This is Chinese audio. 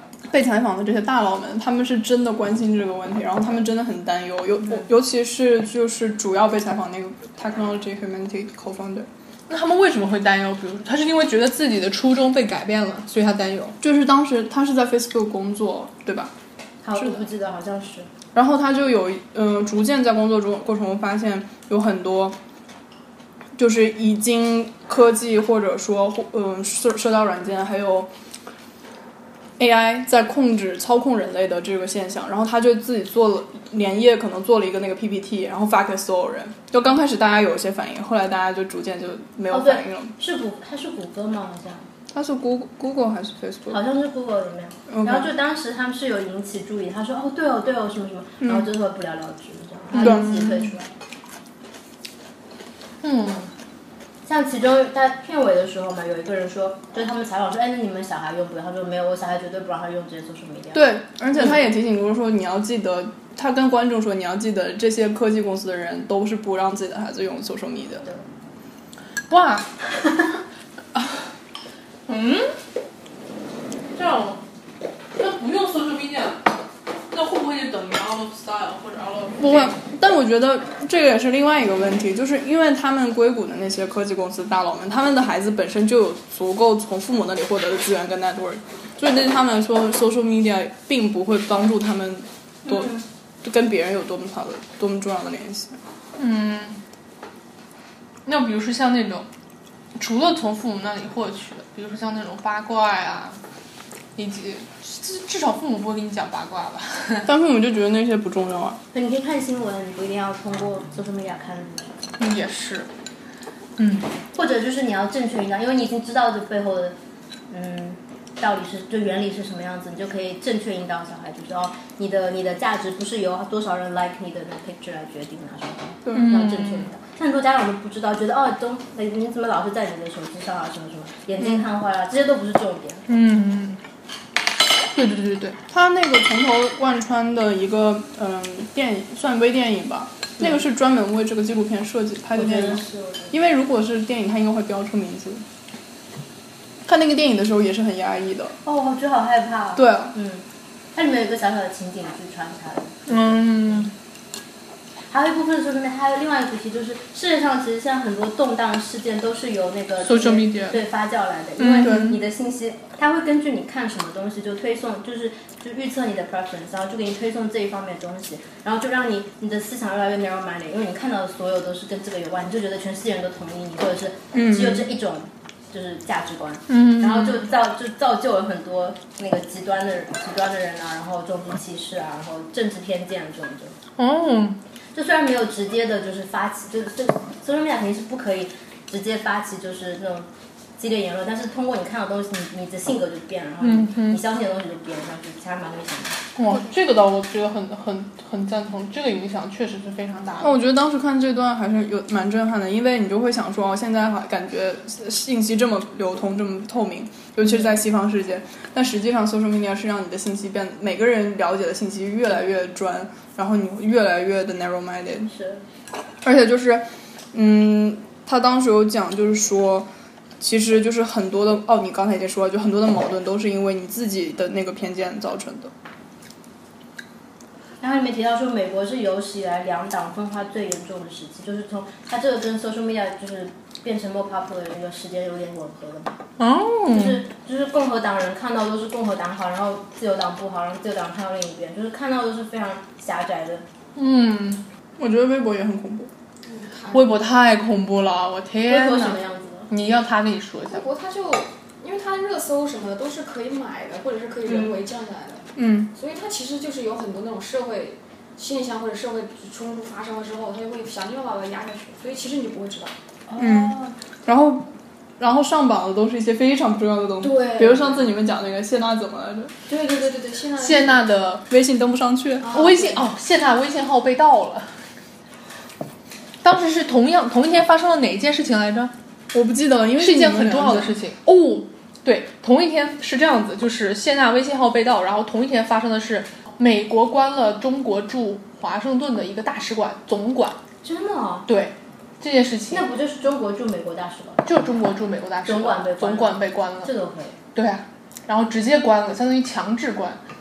被采访的这些大佬们，他们是真的关心这个问题，然后他们真的很担忧，尤尤其是就是主要被采访那个 technology humanity co-founder，那他们为什么会担忧？比如他是因为觉得自己的初衷被改变了，所以他担忧。就是当时他是在 Facebook 工作，对吧？好，我不记得好像是，然后他就有嗯、逐渐在工作中过程中发现有很多，就是已经科技或者说嗯、社社交软件还有 AI 在控制操控人类的这个现象，然后他就自己做了连夜可能做了一个那个 PPT，然后发给所有人。就刚开始大家有一些反应，后来大家就逐渐就没有哦对反应了。是谷他是谷歌吗？好像。他是 Google Google 还是 Facebook？好像是 Google 里面，然后就当时他们是有引起注意，他说哦对哦对哦什么什么，然后就会不了了之，这样他就自己退出来。嗯，像其中在片尾的时候嘛，有一个人说，就是他们采访说，哎，那你们小孩用不用？他说没有，我小孩绝对不让他用这些 social media。对，而且他也提醒过说，你要记得，他跟观众说，你要记得，这些科技公司的人都是不让自己的孩子用 social media 的。 哇，嗯，这样吗，那不用 social media，那会不会就等于 out of style 或者 out of 不会，但我觉得这个也是另外一个问题，就是因为他们硅谷的那些科技公司大佬们，他们的孩子本身就有足够从父母那里获得的资源跟 network，所以对他们来说，social media 并不会帮助他们多、跟别人有多么好的、多么重要的联系。嗯，那比如说像那种，除了从父母那里获取的，比如说像那种八卦呀、以及至至少父母不会跟你讲八卦吧？但父母就觉得那些不重要啊。对，你可以看新闻，你不一定要通过 social media 看什么，也是，或者就是你要正确引导，因为你已经知道这背后的，嗯。道理是，就原理是什么样子，你就可以正确引导小孩，就是哦，你的你的价值不是由多少人 like 你的那个 picture 来决定拿什么。对，要正确的。像很多家长都不知道，觉得哦，都你你怎么老是在你的手机上啊，什么什么，眼睛看坏了，这些都不是重点。嗯，对对对对对，他那个从头贯穿的一个嗯、电影，算微电影吧，那个是专门为这个纪录片设计拍的我觉电得影，是，我觉得因为如果是电影，它应该会标出名字。看那个电影的时候也是很压抑的，哦，我觉得好害怕、哦。，对，嗯，它里面有一个小小的情景剧穿插的。嗯，还有一部分是什么呢？还有另外一个主题就是，世界上其实现在很多动荡事件都是由那个 Social media 对发酵来的，嗯因对为你的信息，它会根据你看什么东西就推送，就是就预测你的 preference，然后就给你推送这一方面的东西，然后就让你你的思想越来越 narrow minded，因为你看到的所有都是跟这个有关，你就觉得全世界人都同意你，或者是只有这一种就是价值观，嗯然后就造就造就了很多那个极端的人极端的人啊，然后种族歧视啊，然后政治偏见啊这种这种。哦，就虽然没有直接的，就是发起，就是这 social media 肯定是不可以直接发起就是那种激烈言论，但是通过你看到东西，你你的性格就变了，然后你,、你相信的东西就变了，然后就其他蛮危险的。哇，这个倒我觉得很很很赞同，这个影响确实是非常大那的。我觉得当时看这段还是有蛮震撼的，因为你就会想说，哦，现在还感觉信息这么流通、这么透明，尤其是在西方世界，但实际上 social media 是让你的信息变，每个人了解的信息越来越专，然后你越来越的 narrow minded，是，而且就是，嗯，他当时有讲，就是说，其实就是很多的哦，你刚才已经说了，就很多的矛盾都是因为你自己的那个偏见造成的。然后里面提到说，美国是有史以来两党分化最严重的时期，就是从它这个跟 social media 就是变成 more popular 的那个时间有点吻合的嘛。哦，就是就是共和党人看到都是共和党好，然后自由党不好，然后自由党看到另一边，就是看到都是非常狭窄的。嗯，我觉得微博也很恐怖，微博太恐怖了，我微天嗯博什哪么！样子的？你要他跟你说一下美，国它就因为它热搜什么的都是可以买的，或者是可以人为站起来的，嗯，所以它其实就是有很多那种社会现象或者社会冲突发生了之后，它就会想尽办法把它压下去，所以其实你不会知道。嗯哦然后。然后上榜的都是一些非常不重要的东西，对比如上次你们讲那个谢娜怎么来着，对对对对对，现在谢娜的微信登不上去，啊微信哦，谢娜微信号被盗了。当时是同样同一天发生了哪一件事情来着？我不记得了，因为是一件嗯你们很重要的俩事情哦。对，同一天是这样子，就是谢娜微信号被盗，然后同一天发生的是美国关了中国驻华盛顿的一个大使馆总馆。真的、哦？对，这件事情那不就是中国驻美国大使馆？就是中国驻美国大使总馆被关了总馆被关了。这都可以。对啊，然后直接关了，相当于强制关。